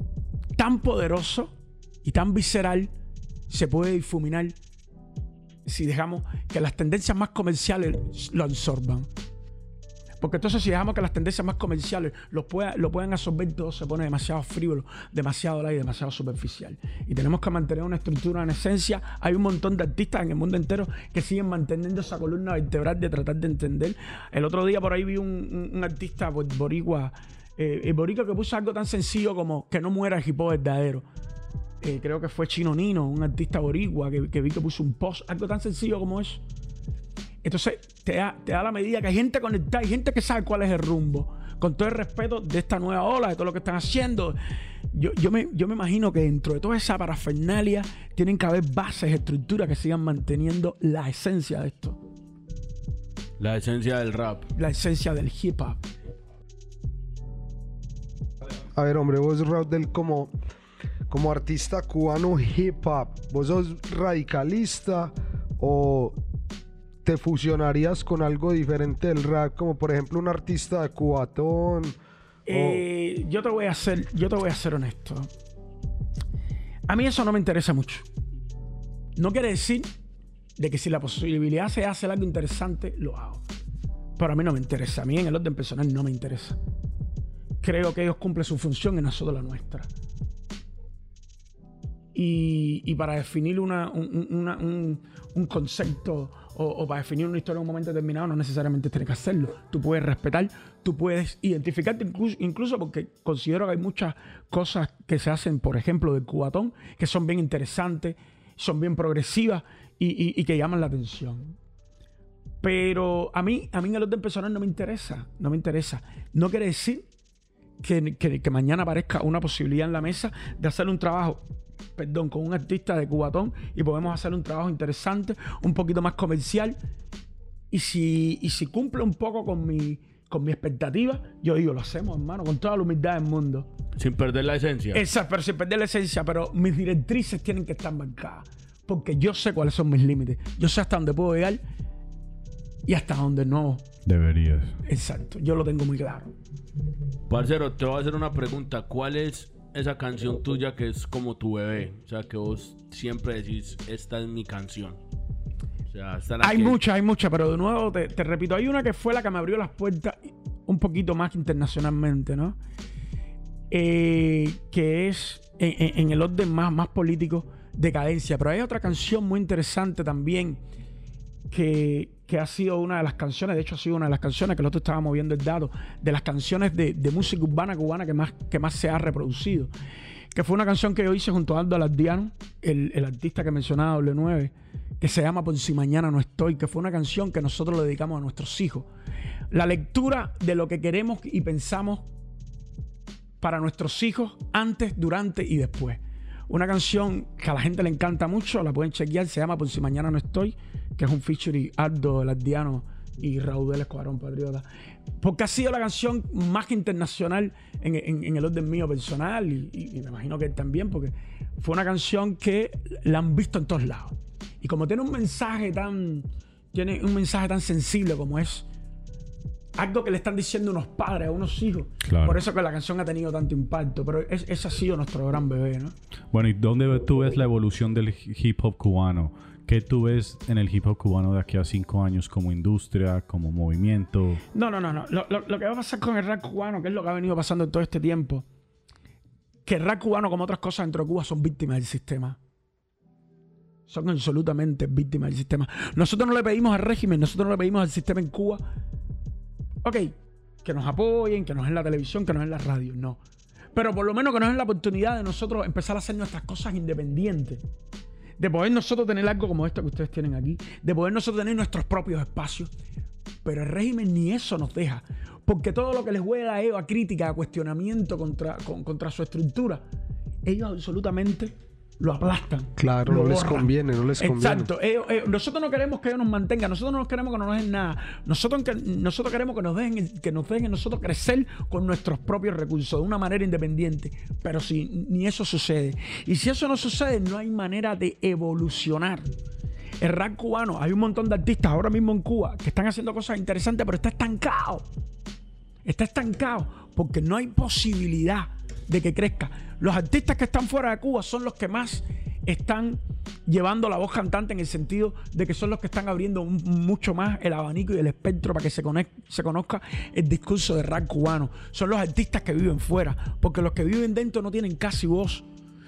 tan poderoso y tan visceral se puede difuminar si dejamos que las tendencias más comerciales lo absorban. Porque entonces si dejamos que las tendencias más comerciales lo, pueda- lo puedan absorber, todo se pone demasiado frívolo, demasiado light, demasiado superficial. Y tenemos que mantener una estructura en esencia. Hay un montón de artistas en el mundo entero que siguen manteniendo esa columna vertebral de tratar de entender. El otro día por ahí vi un, artista bo- boricua, eh, que puso algo tan sencillo como que no muera el hip hop verdadero. Eh, creo que fue Chino Nino, un artista boricua, que, que vi que puso un post, algo tan sencillo como eso. Entonces, te da, te da la medida que hay gente conectada, hay gente que sabe cuál es el rumbo. Con todo el respeto de esta nueva ola, de todo lo que están haciendo. Yo, yo, me, yo me imagino que dentro de toda esa parafernalia tienen que haber bases, estructuras que sigan manteniendo la esencia de esto. La esencia del rap. La esencia del hip hop. A ver, hombre, vos, Raudel, como, como artista cubano hip hop, ¿vos sos radicalista o te fusionarías con algo diferente del rap? Como por ejemplo un artista de cubatón. Eh, yo te voy a ser, yo te voy a ser honesto. A mí eso no me interesa mucho. No quiere decir de que si la posibilidad se hace algo interesante, lo hago. Pero a mí no me interesa. A mí en el orden personal no me interesa. creo que ellos cumplen su función y nosotros la nuestra. Y, para definir una- un, un- una- un- un concepto o, para definir una historia en un momento determinado no necesariamente tienes que hacerlo. Tú puedes respetar, tú puedes identificarte incluso, porque considero que hay muchas cosas que se hacen, por ejemplo, del cubatón, que son bien interesantes, son bien progresivas y, que llaman la atención. Pero a mí, a mí en el orden personal no me interesa, no me interesa. No quiere decir que- que mañana aparezca una posibilidad en la mesa de hacer un trabajo, perdón, con un artista de cubatón y podemos hacer un trabajo interesante, un poquito más comercial. Y si, y si cumple un poco con mi, con mi expectativa, yo digo, lo hacemos, hermano, con toda la humildad del mundo. Sin perder la esencia. Esa, pero sin perder la esencia, pero mis directrices tienen que estar marcadas. Porque yo sé cuáles son mis límites. Yo sé hasta dónde puedo llegar y hasta dónde no. Deberías. Exacto, yo lo tengo muy claro. Parcero, te voy a hacer una pregunta. ¿Cuál es esa canción tuya que es como tu bebé? O sea, que vos siempre decís, esta es mi canción. O sea, esta es la Hay que- muchas, hay muchas, pero de nuevo te, te repito, hay una que fue la que me abrió las puertas un poquito más internacionalmente, ¿no? Eh, que es en, en- en el orden más, más político, Decadencia. Pero hay otra canción muy interesante también que, que ha sido una de las canciones, de hecho ha sido una de las canciones que el otro estábamos viendo el dato, de las canciones de, de música urbana cubana que más, que más se ha reproducido. Que fue una canción que yo hice junto a Aldo Alardiano, el, el artista que mencionaba W9, que se llama Por si mañana no estoy, que fue una canción que nosotros le dedicamos a nuestros hijos. La lectura de lo que queremos y pensamos para nuestros hijos antes, durante y después. Una canción que a la gente le encanta mucho, la pueden chequear, se llama Por si mañana no estoy, que es un feature Aldo Lardiano y Raúl del Escuadrón Patriota. Porque ha sido la canción más internacional en, en- en el orden mío personal y, y- y me imagino que él también, porque fue una canción que la han visto en todos lados. Y como tiene un mensaje tan, tiene un mensaje tan sensible como es algo que le están diciendo unos padres a unos hijos. Claro. Por eso que la canción ha tenido tanto impacto. Pero es- ese ha sido nuestro gran bebé, ¿no? Bueno, ¿y dónde tú ves la evolución del hip hop cubano? ¿Qué tú ves en el hip hop cubano de aquí a cinco años como industria, como movimiento? No, no, no, no. Lo, lo- lo que va a pasar con el rap cubano, que es lo que ha venido pasando en todo este tiempo, que el rap cubano, como otras cosas dentro de Cuba, son víctimas del sistema. Son absolutamente víctimas del sistema. Nosotros no le pedimos al régimen, nosotros no le pedimos al sistema en Cuba, ok, que nos apoyen, que nos den la televisión, que nos den la radio, no. Pero por lo menos que nos den la oportunidad de nosotros empezar a hacer nuestras cosas independientes. De poder nosotros tener algo como esto que ustedes tienen aquí. De poder nosotros tener nuestros propios espacios. Pero el régimen ni eso nos deja. Porque todo lo que les huela a ellos a crítica, a cuestionamiento contra, con- contra su estructura, ellos absolutamente lo aplastan. Claro, lo no les conviene, no les conviene. Exacto. Ellos- ellos- nosotros no queremos que ellos nos mantengan, nosotros no queremos que no nos den nada. Nosotros, que- nosotros queremos que nos dejen, que nos dejen nosotros crecer con nuestros propios recursos, de una manera independiente. Pero si ni eso sucede. Y si eso no sucede, no hay manera de evolucionar. El rap cubano, hay un montón de artistas ahora mismo en Cuba que están haciendo cosas interesantes, pero está estancado. Está estancado porque no hay posibilidad de que crezca. Los artistas que están fuera de Cuba son los que más están llevando la voz cantante en el sentido de que son los que están abriendo mucho más el abanico y el espectro para que se, conozca el discurso de rap cubano. Son los artistas que viven fuera, porque los que viven dentro no tienen casi voz.